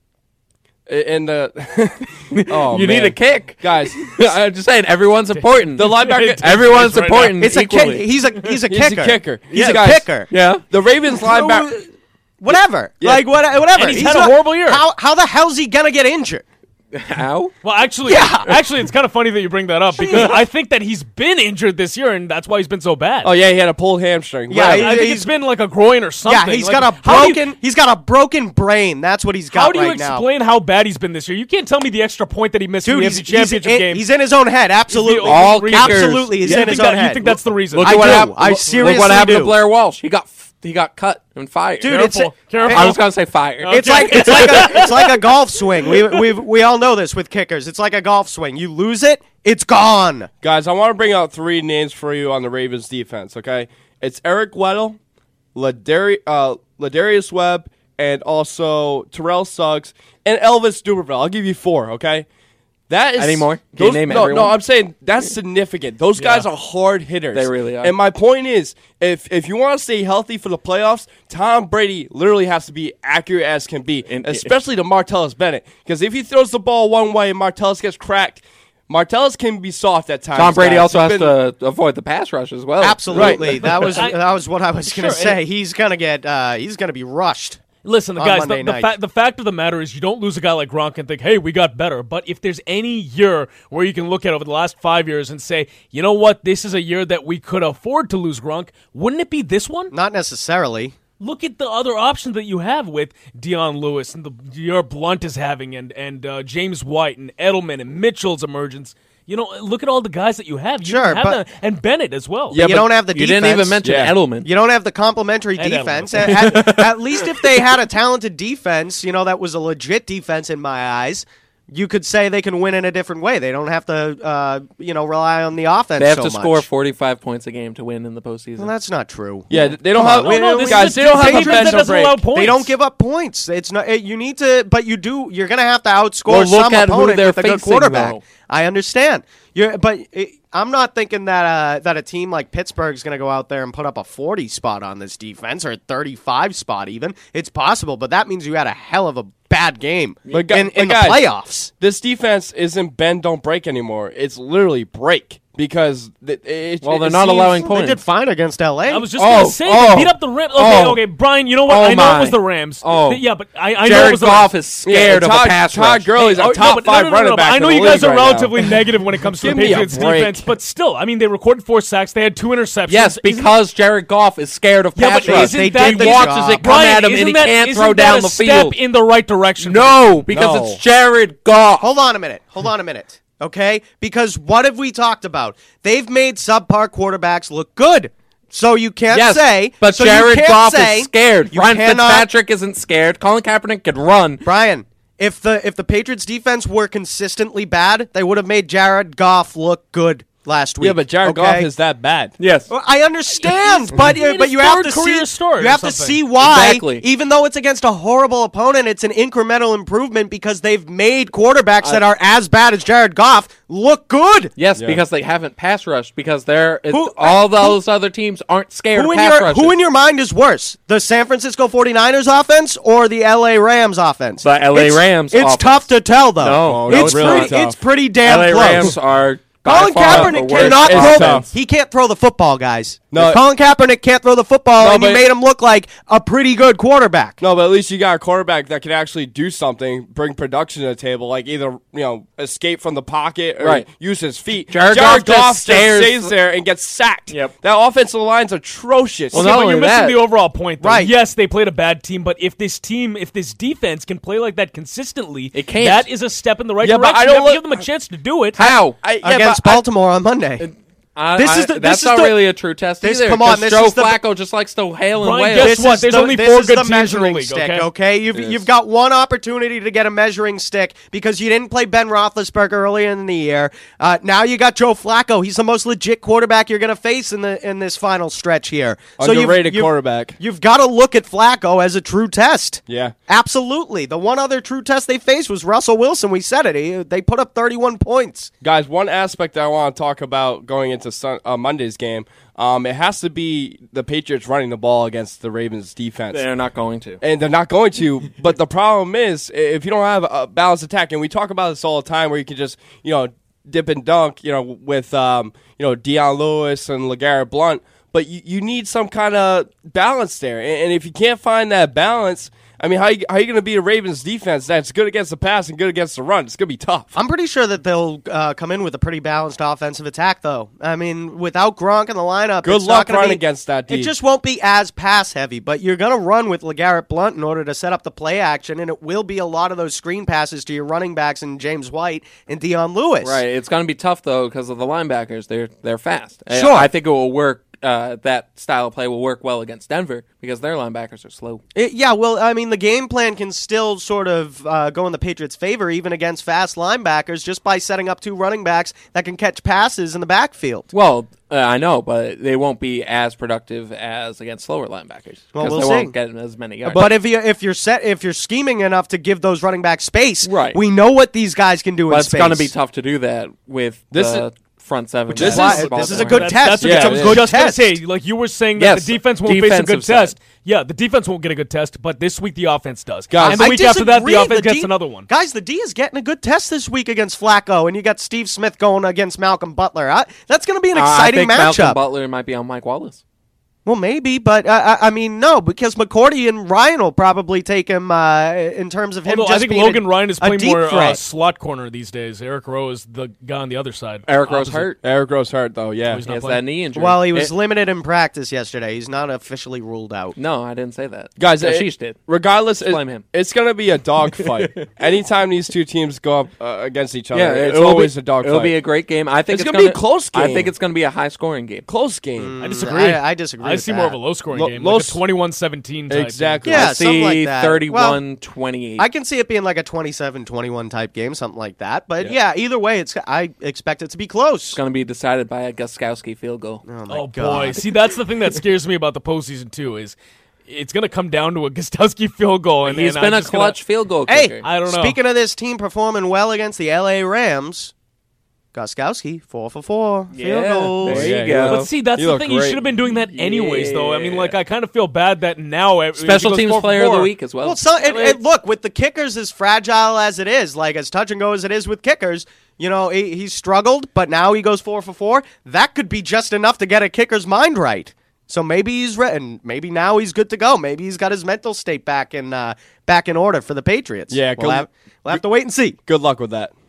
A- And uh, oh, you need man. a kick. guys. I'm just saying, everyone's important. The linebacker- everyone's Right now. important. It's a kick. equally. He's a he's a He's kicker. a kicker. He's Yeah, a guys. kicker. yeah. The Ravens linebacker. Whatever. Like what, whatever. And he's had a horrible year. How how the hell's he gonna get injured? How? Well, actually, actually, it's kind of funny that you bring that up because I think that he's been injured this year, and that's why he's been so bad. Oh yeah, he had a pulled hamstring. Yeah, Whatever. he- I think he's- it's been like a groin or something. Yeah, he's Like, got a how do you- broken. he's got a broken brain. That's what he's got How do you right now. explain how bad he's been this year? You can't tell me the extra point that he missed in Dude, the AFC he's, he's, Championship in, game. he's in his own head. Absolutely, All kickers. absolutely, he's you, in think his that- own you head. think that's the reason? I Look at what do. happened. I look- seriously look what happened do. to Blair Walsh. He got f- he got cut and fired. Dude, Careful, it's- careful. I was gonna say fired. It's like it's like a it's like a golf swing. We we we all know this with kickers. It's like a golf swing. You lose it, it's gone. Guys, I want to bring out three names for you on the Ravens defense, okay? It's Eric Weddle, Ladari- uh, Ladarius Webb, and also Terrell Suggs, and Elvis Duberville. I'll give you four, okay? That is Any more? Can you Those, name no, no, everyone? I'm saying that's significant. Those guys are hard hitters. They really are. And my point is, if if you want to stay healthy for the playoffs, Tom Brady literally has to be accurate as can be, And- especially to Martellus Bennett. Because if he throws the ball one way and Martellus gets cracked, Martellus can be soft at times. Tom Brady guys. also It's has been- to avoid the pass rush as well. Absolutely, Right. that was I- that was what I was gonna Sure, say. He's gonna get uh, he's gonna be rushed. Listen, on guys, Monday the, the, night. fa- the fact of the matter is you don't lose a guy like Gronk and think, hey, we got better. But if there's any year where you can look at over the last five years and say, you know what, this is a year that we could afford to lose Gronk, wouldn't it be this one? Not necessarily. Look at the other options that you have with Dion Lewis and the your Blunt is having and, and uh, James White and Edelman and Mitchell's emergence. You know, look at all the guys that you have. You Sure, have but- that- and Bennett as well. Yeah, but you don't have the You didn't even defense. mention Yeah. Edelman. You don't have the complimentary And defense. Edelman. at, at least if they had a talented defense, you know that was a legit defense in my eyes. You could say they can win in a different way. They don't have to, uh, you know, rely on the offense. They have so to much. score 45 points a game to win in the postseason. Well, that's not true. Yeah, Uh-huh. Oh, they don't have. No, no, this guys, is a they don't have a Patriots that mental doesn't break. allow points. They don't give up points. It's not it, you need to, but you do. You're going to have to outscore Well, look some at who opponent they're with a good facing, quarterback. though. I understand. You're, but it, I'm not thinking that uh, that a team like Pittsburgh's going to go out there and put up a 40 spot on this defense or a 35 spot even. It's possible, but that means you had a hell of a bad game But gu- in, in but the guys- playoffs. This defense isn't bend don't break anymore. It's literally break because th- it, Well, it they're not seems- allowing points. They did fine against LA. I was just Oh, gonna say oh, they beat up the Rams. Okay, oh. okay, Brian. You know what? Oh, I know my. it was the Rams. Oh. Th- yeah, but I, I know it Jared was the Goff Rams. is Yeah, scared of Todd, a pass Todd rush. Gurley's Oh, a no, top but- no, five no, no, no, running but back. I in know the you league guys are right now. relatively negative when it comes to the Give me a Patriots break. defense, but still, I mean, they recorded four sacks. They had two interceptions. Yes, Isn't- because Jared Goff is scared of Yeah, pass but rush. isn't They that did he the watches job. it come Brian, at him isn't and he that- can't isn't throw that down a the step field. in the right direction? no, because No. it's Jared Goff. Hold on a minute. Hold on a minute. Okay? Because what have we talked about? They've made subpar quarterbacks look good. So you can't yes, say. but so you Jared can't Goff say- is scared. You Ryan cannot- Fitzpatrick isn't scared. Colin Kaepernick could run. Brian, if the if the Patriots defense were consistently bad, they would have made Jared Goff look good. last week. Yeah, but Jared Goff okay? is that bad. Yes. Well, I understand, but made but his you have third to career see start you or have to something. see why. Exactly. Even though it's against a horrible opponent, it's an incremental improvement because they've made quarterbacks that are as bad as Jared Goff look good. Yes, Yeah. because they haven't pass rushed because they're it's- Who- all those other teams aren't scared Who of in, pass your, rushes. who in your mind is worse, the San Francisco 49ers offense or the LA Rams offense? The LA It's- Rams It's offense. tough to tell No, Oh, though. no, it's it's really pretty, tough. it's pretty damn LA close. Rams are by Colin far the Kaepernick worst cannot throw. offense. He can't throw the football, guys. No. Colin Kaepernick can't throw the football, No, and you but- made him look like a pretty good quarterback. No, but at least you got a quarterback that can actually do something, bring production to the table, like either you know escape from the pocket or Right. use his feet. Jared Goff just stares- stays there and gets sacked. Yep. That offensive line's atrocious. Well, See, not but you're only missing that- the overall point, though. Right. Yes, they played a bad team, but if this team, if this defense can play like that consistently, It can't. that is a step in the right Yeah, but direction. I You don't have to look- give them a chance to do it. How? I- yeah, Against but I- Baltimore on Monday. I- This I- is the- that's this is not the- really a true test this- either. come on, 'cause this Joe is the- Flacco just likes to hail and Ryan, wail. guess what? is There's the- only this four is good the teams in the measuring league, stick, okay? You've you've got one opportunity to get a measuring stick because you didn't play Ben Roethlisberger earlier in the year. Uh, now you got Joe Flacco. He's the most legit quarterback you're going to face in the in this final stretch here. Underrated you've, quarterback. You've got to look at Flacco as a true test. Yeah. absolutely. The one other true test they faced was Russell Wilson. We said it. He, they put up 31 points. Guys, one aspect I want to talk about going into Sun- uh, Monday's game, um, it has to be the Patriots running the ball against the Ravens defense. They're not going to. and they're not going to. But the problem is, i- if you don't have a balanced attack, and we talk about this all the time, where you can just you know dip and dunk, you know, with um, you know Deion Lewis and Legarrette Blunt, but you, you need some kind of balance there. And, and if you can't find that balance, I mean, how you, how you going to beat a Ravens defense that's good against the pass and good against the run? It's going to be tough. I'm pretty sure that they'll uh, come in with a pretty balanced offensive attack, though. I mean, without Gronk in the lineup, Good it's not luck gonna running be- against that It D. just won't be as pass heavy, but you're going to run with Legarrette Blunt in order to set up the play action, and it will be a lot of those screen passes to your running backs and James White and Dion Lewis. Right. It's going to be tough though because of the linebackers. They're they're fast. I- Sure. I, think it will work. Uh, that style of play will work well against Denver because their linebackers are slow. It- yeah, well, I mean, the game plan can still sort of uh, go in the Patriots' favor, even against fast linebackers, just by setting up two running backs that can catch passes in the backfield. Well, uh, I know, but they won't be as productive as against slower linebackers Well, because we'll they see. won't get as many yards. But, if you if you're set if you're scheming enough to give those running backs space, Right. We know what these guys can do But in it's space. going to be tough to do that with This the is- front seven. is- guys Why- at this is a Baltimore. good That's, test. that's what Yeah, I was it is. just gonna Test. say. Like you were saying that Yes, the defense won't face a good defensive side. test. Yeah, the defense won't get a good test, but this week the offense does. Guys, and the I week after that, the disagree. offense D- gets another one. Guys, the D is getting a good test this week against Flacco, and you got Steve Smith going against Malcolm Butler. I, that's going to be an Uh, exciting I think Malcolm matchup. Butler might be on Mike Wallace. well, maybe, but uh, I, I mean, no, because McCourty and Ryan will probably take him uh, in terms of him. Although just I think being Logan a, Ryan is a playing deep more uh, threat. slot corner these days. Eric Rowe is the guy on the other side. Eric Rose Opposite. hurt. Eric Rose hurt though. Yeah, he's He not has playing. that knee injury. well, he was It- limited in practice yesterday. He's not officially ruled out. no, I didn't say that. Guys, Yeah, it- Sheesh did. Regardless, it- Blame him. it's going to be a dog fight. Anytime these two teams go up uh, against each other, Yeah, it's it'll always be, a dog It'll fight. be a great game. I think It's it's, gonna be a close I game. think it's going to be a high scoring game. close game. I disagree. Mm, I- I disagree I with see that. more of a low scoring Lo- game, low like a s- 21-17 type. Exactly. Yeah, I something see like that. 31 28. I can see it being like a 27-21 type game, something like that. But yeah, either way, it's I expect it to be close. It's going to be decided by a Guskowski field goal. Oh, my Oh boy! God. See, that's the thing that scares me about the postseason too is it's going to come down to a Gostowski field goal, and He's and been I'm a just gonna- clutch field goal Hey, kicker. I don't know. Speaking of this team performing well against the LA Rams, Goskowski four for four field Yeah, goals. there you Yeah, go. yeah. But see, that's You the look thing. You great. should have been doing that anyways, though. I mean, Yeah. like, I kind of feel bad that now ev- Special because teams four for player of the four- week as well. Well, so, and, and look with the kickers as fragile as it is, like as touch and go as it is with kickers. You know, he, he struggled, but now he goes four for four. That could be just enough to get a kicker's mind right. So maybe he's re- and maybe now he's good to go. Maybe he's got his mental state back in uh, back in order for the Patriots. Yeah, we'll go- have, we'll have to wait and see. Good luck with that.